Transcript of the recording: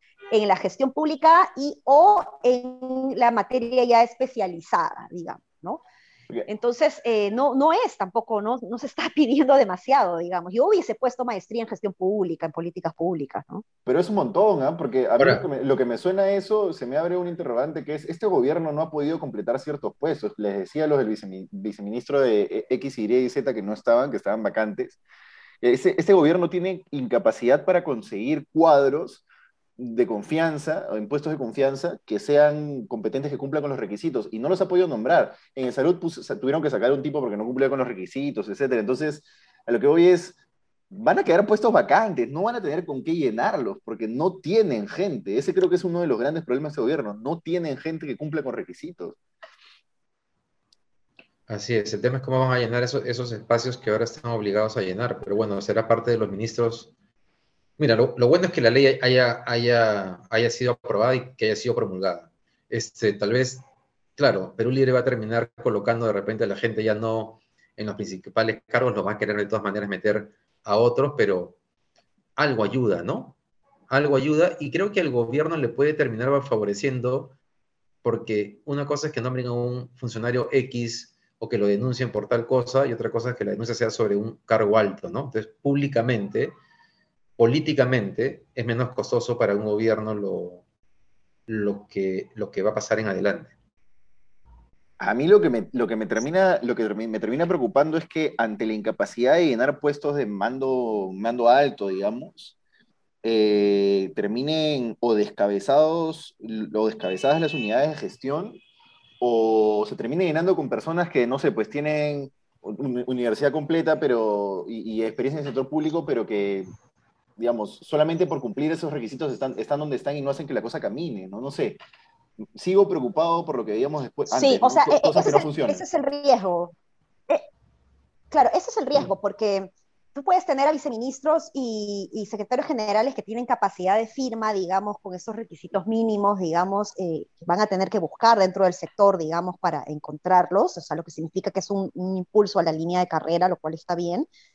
en la gestión pública y o en la materia ya especializada, digamos, ¿no? Entonces, eh, no, no es tampoco, no, no se está pidiendo demasiado, digamos. Yo hubiese puesto maestría en gestión pública, en políticas públicas, ¿no? Pero es un montón, ¿ah? Porque a mí lo que, me, suena a eso, se me abre un interrogante que es, este gobierno no ha podido completar ciertos puestos. Les decía a los del viceministro de X, Y y Z que no estaban, que estaban vacantes. este gobierno tiene incapacidad para conseguir cuadros de confianza o impuestos de confianza que sean competentes que cumplan con los requisitos y no los ha podido nombrar. En el salud tuvieron que sacar un tipo porque no cumplía con los requisitos, etc. Entonces, a lo que voy es, van a quedar puestos vacantes, no van a tener con qué llenarlos porque no tienen gente. Ese creo que es uno de los grandes problemas de gobierno, no tienen gente que cumpla con requisitos. Así es, el tema es cómo van a llenar esos espacios que ahora están obligados a llenar, pero bueno, será parte de los ministros Mira, lo, bueno es que la ley haya, haya, haya sido aprobada y que haya sido promulgada. Este, tal vez, claro, Perú Libre va a terminar colocando de repente a la gente ya no en los principales cargos, lo va a querer de todas maneras meter a otros, pero algo ayuda, ¿no? Algo ayuda y creo que al gobierno le puede terminar favoreciendo porque una cosa es que nombren a un funcionario X o que lo denuncien por tal cosa y otra cosa es que la denuncia sea sobre un cargo alto, ¿no? Entonces, públicamente políticamente es menos costoso para un gobierno lo, lo, que, lo que va a pasar en adelante. A mí lo que, me, lo que, me, termina, lo que me termina preocupando es que ante la incapacidad de llenar puestos de mando, mando alto, digamos, eh, terminen o descabezados o descabezadas las unidades de gestión o se termine llenando con personas que, no sé, pues tienen universidad completa pero, y, y experiencia en el sector público, pero que digamos, solamente por cumplir esos requisitos están, están donde están y no hacen que la cosa camine, ¿no? No sé. Sigo preocupado por lo que veíamos después. sí, o sea, e, e, ese, es, ese, es el riesgo. Eh, claro, ese es el riesgo, porque tú puedes tener a viceministros y, y, secretarios generales que tienen capacidad de firma, digamos, con esos requisitos mínimos, digamos, eh, que van a tener que buscar dentro del sector, digamos, para encontrarlos, o sea, lo que significa que es un, un impulso a la línea de carrera, lo cual está bien